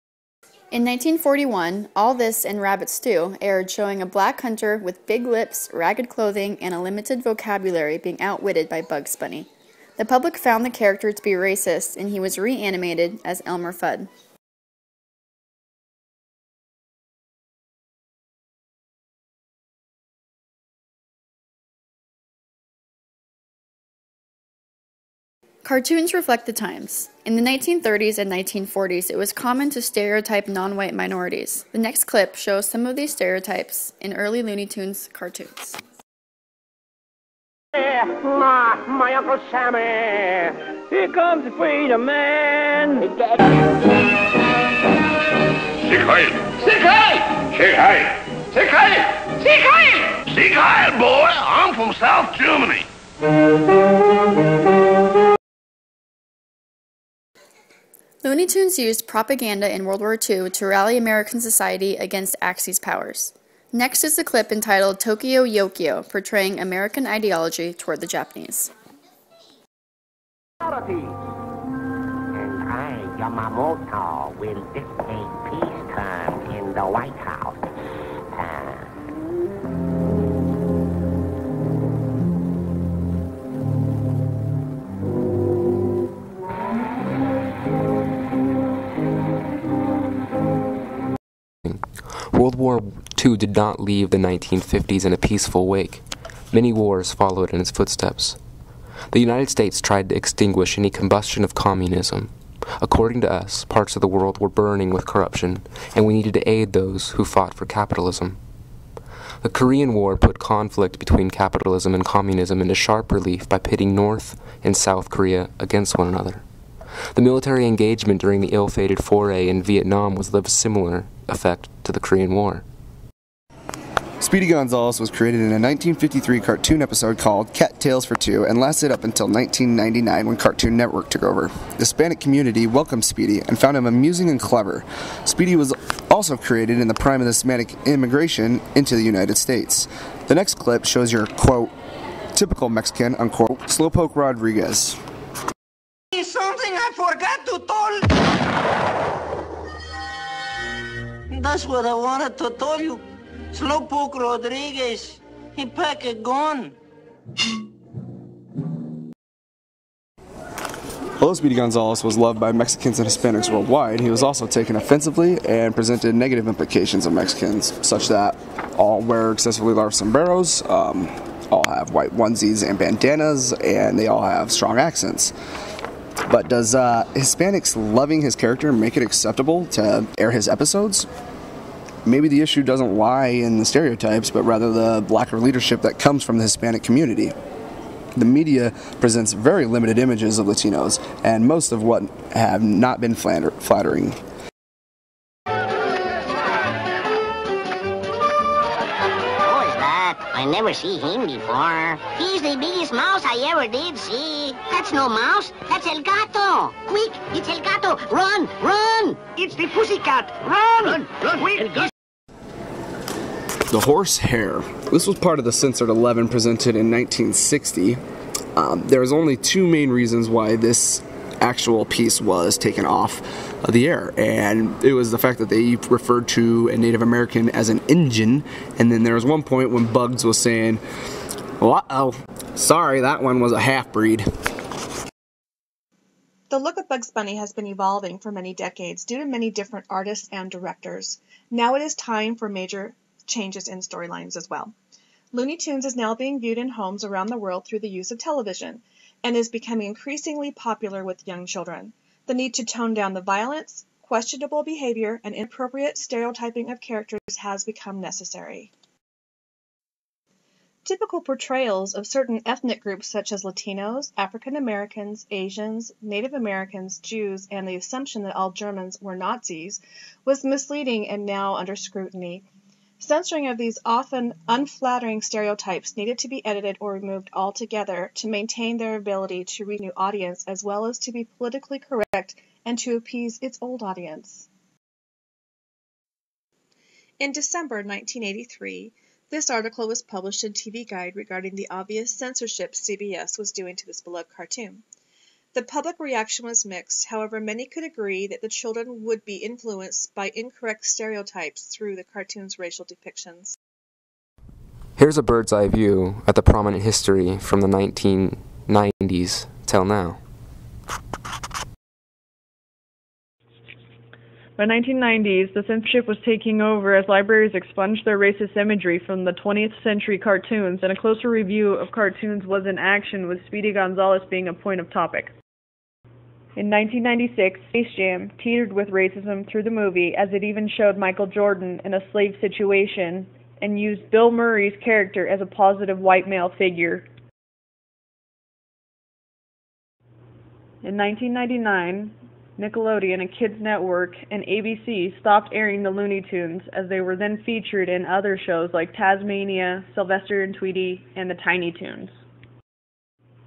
In 1941, All This and Rabbit Stew aired showing a black hunter with big lips, ragged clothing, and a limited vocabulary being outwitted by Bugs Bunny. The public found the character to be racist, and he was reanimated as Elmer Fudd. Cartoons reflect the times. In the 1930s and 1940s, it was common to stereotype non white minorities. The next clip shows some of these stereotypes in early Looney Tunes cartoons. My, my Uncle Sammy, here comes the freedom man. Sieg Heil! Sieg Heil! Sieg Heil! Sieg Heil! Sieg Heil! Sieg Heil, boy! I'm from South Germany. Looney Tunes used propaganda in World War II to rally American society against Axis powers. Next is the clip entitled Tokio Jokio, portraying American ideology toward the Japanese. And I, Yamamoto, will dictate peace terms in the White House. World War II did not leave the 1950s in a peaceful wake. Many wars followed in its footsteps. The United States tried to extinguish any combustion of communism. According to us, parts of the world were burning with corruption, and we needed to aid those who fought for capitalism. The Korean War put conflict between capitalism and communism into sharp relief by pitting North and South Korea against one another. The military engagement during the ill fated foray in Vietnam was of similar effect to the Korean War. Speedy Gonzales was created in a 1953 cartoon episode called Cat-Tails for Two and lasted up until 1999 when Cartoon Network took over. The Hispanic community welcomed Speedy and found him amusing and clever. Speedy was also created in the prime of the Hispanic immigration into the United States. The next clip shows your, quote, typical Mexican, unquote, Slowpoke Rodriguez. Something I forgot to tell. That's what I wanted to tell you. Slowpoke Rodriguez. He packed a gun. Although Speedy Gonzales was loved by Mexicans and Hispanics worldwide, he was also taken offensively and presented negative implications of Mexicans, such that all wear excessively large sombreros, um, all have white onesies and bandanas, and they all have strong accents. But does uh, Hispanics loving his character make it acceptable to air his episodes? Maybe the issue doesn't lie in the stereotypes, but rather the lack of leadership that comes from the Hispanic community. The media presents very limited images of Latinos, and most of what have not been flatter- flattering. I never see him before. He's the biggest mouse I ever did see. That's no mouse. That's El Gato. Quick, it's El Gato. Run, run. It's the pussycat. Run! Run, run, quick. The horse hair. This was part of the censored 11 presented in 1960. Um, there was only two main reasons why this actual piece was taken off of the air, and it was the fact that they referred to a Native American as an Injun, and then there was one point when Bugs was saying, "Uh oh, sorry, that one was a half breed." The look of Bugs Bunny has been evolving for many decades due to many different artists and directors. Now it is time for major changes in storylines as well. Looney Tunes is now being viewed in homes around the world through the use of television and is becoming increasingly popular with young children. The need to tone down the violence, questionable behavior, and inappropriate stereotyping of characters has become necessary. Typical portrayals of certain ethnic groups such as Latinos, African Americans, Asians, Native Americans, Jews, and the assumption that all Germans were Nazis was misleading and now under scrutiny. Censoring of these often unflattering stereotypes needed to be edited or removed altogether to maintain their ability to reach new audience as well as to be politically correct and to appease its old audience. In December 1983, This article was published in TV Guide regarding the obvious censorship CBS was doing to this beloved cartoon. The public reaction was mixed, however many could agree that the children would be influenced by incorrect stereotypes through the cartoon's racial depictions. Here's a bird's eye view at the prominent history from the 1990s till now. By 1990s, the censorship was taking over as libraries expunged their racist imagery from the 20th century cartoons, and a closer review of cartoons was in action with Speedy Gonzales being a point of topic. In 1996, Space Jam teetered with racism through the movie as it even showed Michael Jordan in a slave situation and used Bill Murray's character as a positive white male figure. In 1999, Nickelodeon and Kids Network and ABC stopped airing the Looney Tunes as they were then featured in other shows like Taz-Mania, Sylvester and Tweety, and the Tiny Toons.